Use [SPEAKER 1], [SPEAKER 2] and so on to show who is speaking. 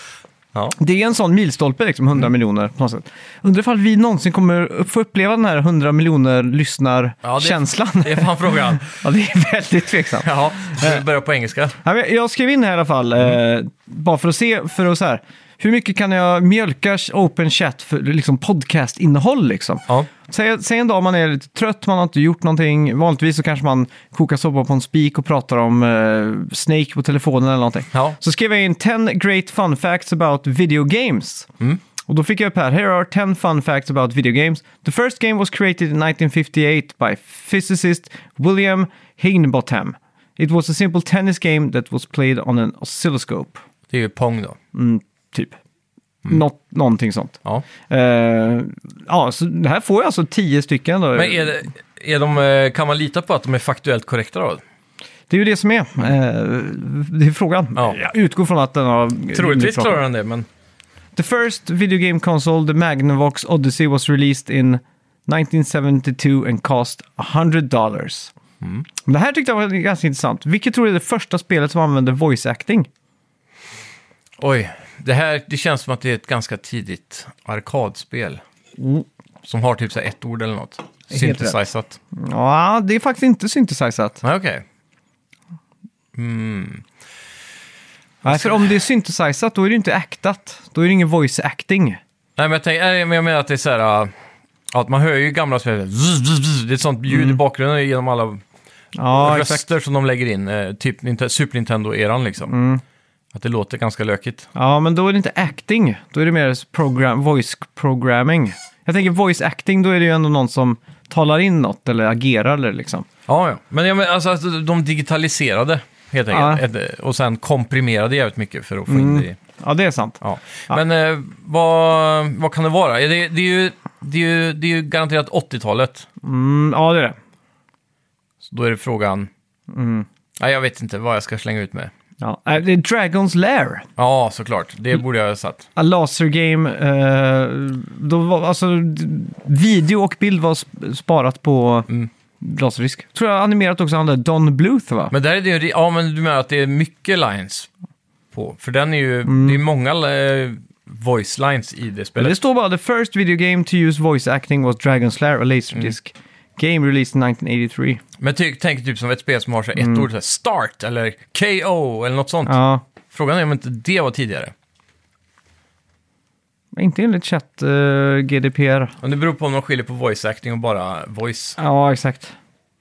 [SPEAKER 1] Ja.
[SPEAKER 2] det är en sån milstolpe, liksom, 100
[SPEAKER 1] Mm.
[SPEAKER 2] miljoner på något sätt. Undrar ifall vi någonsin kommer upp- få uppleva den här 100 miljoner
[SPEAKER 1] Ja, det-
[SPEAKER 2] lyssnar-känslan. Ja,
[SPEAKER 1] Det är fan frågan.
[SPEAKER 2] det är väldigt tveksamt.
[SPEAKER 1] Ja, ska vi börja på engelska?
[SPEAKER 2] Ja, men Jag skrev in här i alla fall, eh, bara för att se, för att så här, hur mycket kan jag mjölka Open Chat för liksom podcast-innehåll liksom?
[SPEAKER 1] Ja.
[SPEAKER 2] Säg, säg en dag man är lite trött, man har inte gjort någonting. Vanligtvis så kanske man kokar soppa på en spik och pratar om eh, Snake på telefonen eller någonting.
[SPEAKER 1] Ja.
[SPEAKER 2] Så skrev jag in 10 great fun facts about video games.
[SPEAKER 1] Mm.
[SPEAKER 2] Och då fick jag upp här, here are 10 fun facts about video games. The first game was created in 1958 by physicist William Higginbotham. It was a simple tennis game that was played on an oscilloscope.
[SPEAKER 1] Det är ju Pong då.
[SPEAKER 2] Typ.
[SPEAKER 1] Mm.
[SPEAKER 2] Något, någonting sånt.
[SPEAKER 1] Ja.
[SPEAKER 2] Eh, ja, så det här får jag alltså 10 stycken då.
[SPEAKER 1] Men är det, är de, eh, kan man lita på att de är faktuellt korrekta då?
[SPEAKER 2] Det är ju det som är. eh, det är frågan.
[SPEAKER 1] Ja.
[SPEAKER 2] Jag utgår från att den har...
[SPEAKER 1] Troligtvis klarar den det, men
[SPEAKER 2] The first video game console, the Magnavox Odyssey, was released in 1972 and cost 100 dollars. Det här tyckte jag var ganska intressant. Vilket tror du är det första spelet som använder voice acting?
[SPEAKER 1] oj. Det här, det känns som att det är ett ganska tidigt arkadspel.
[SPEAKER 2] Mm.
[SPEAKER 1] Som har typ så här ett ord eller något.
[SPEAKER 2] rätt.
[SPEAKER 1] Synthesizat.
[SPEAKER 2] Ja, det är faktiskt inte synthesizat.
[SPEAKER 1] Nej, okej. Mm.
[SPEAKER 2] Nej, för om det är synthesizat då är det ju inte actat. Då är det ingen voice acting.
[SPEAKER 1] Nej, men jag, tänker, nej, men jag menar att det är så här... äh, Att man hör ju gamla spelare. zzz, zzz, zzz. Det är ett sånt ljud i bakgrunden genom alla
[SPEAKER 2] Mm. Ja,
[SPEAKER 1] röster som de lägger in. eh, Typ Ninte- Super Nintendo-eran liksom.
[SPEAKER 2] Mm.
[SPEAKER 1] Att det låter ganska lökigt.
[SPEAKER 2] Ja, men då är det inte acting. Då är det mer program, voice programming. Jag tänker voice acting, då är det ju ändå någon som talar in något eller agerar eller liksom.
[SPEAKER 1] Ja, ja. Men jag menar, alltså, att de digitaliserade helt enkelt. Ett- Och sen komprimerade jävligt mycket för att få
[SPEAKER 2] Mm.
[SPEAKER 1] in det i...
[SPEAKER 2] Ja, det är sant.
[SPEAKER 1] Ja. Men eh, vad, vad kan det vara? Det, det, är ju, det, är ju, det är ju garanterat 80-talet.
[SPEAKER 2] Mm, ja, det är det.
[SPEAKER 1] Så då är det frågan... Nej, jag vet inte vad jag ska slänga ut med.
[SPEAKER 2] Ja. Äh, Det är Dragon's Lair.
[SPEAKER 1] Ja, såklart. Det borde jag ha satt.
[SPEAKER 2] A laser game. Eh, då var, alltså, d- video och bild var sp- sparat på
[SPEAKER 1] Mm.
[SPEAKER 2] laserdisk. Tror jag animerat också handlade Don Bluth, va?
[SPEAKER 1] Men där är det ju... ri- Ja, men du menar att det är mycket lines på? För den är ju... Det är många eh, voice lines i det
[SPEAKER 2] Men
[SPEAKER 1] spelet.
[SPEAKER 2] det står bara the first video game to use voice acting was Dragon's Lair, a laserdisk game released in 1983.
[SPEAKER 1] Men ty, tänk typ som ett spel som har så här ett ord, så här, start eller KO eller något sånt.
[SPEAKER 2] Ja.
[SPEAKER 1] Frågan är om inte det var tidigare.
[SPEAKER 2] Inte enligt chatt eh, GDPR.
[SPEAKER 1] Men det beror på om de skiljer på voice acting och bara voice.
[SPEAKER 2] Ja, exakt.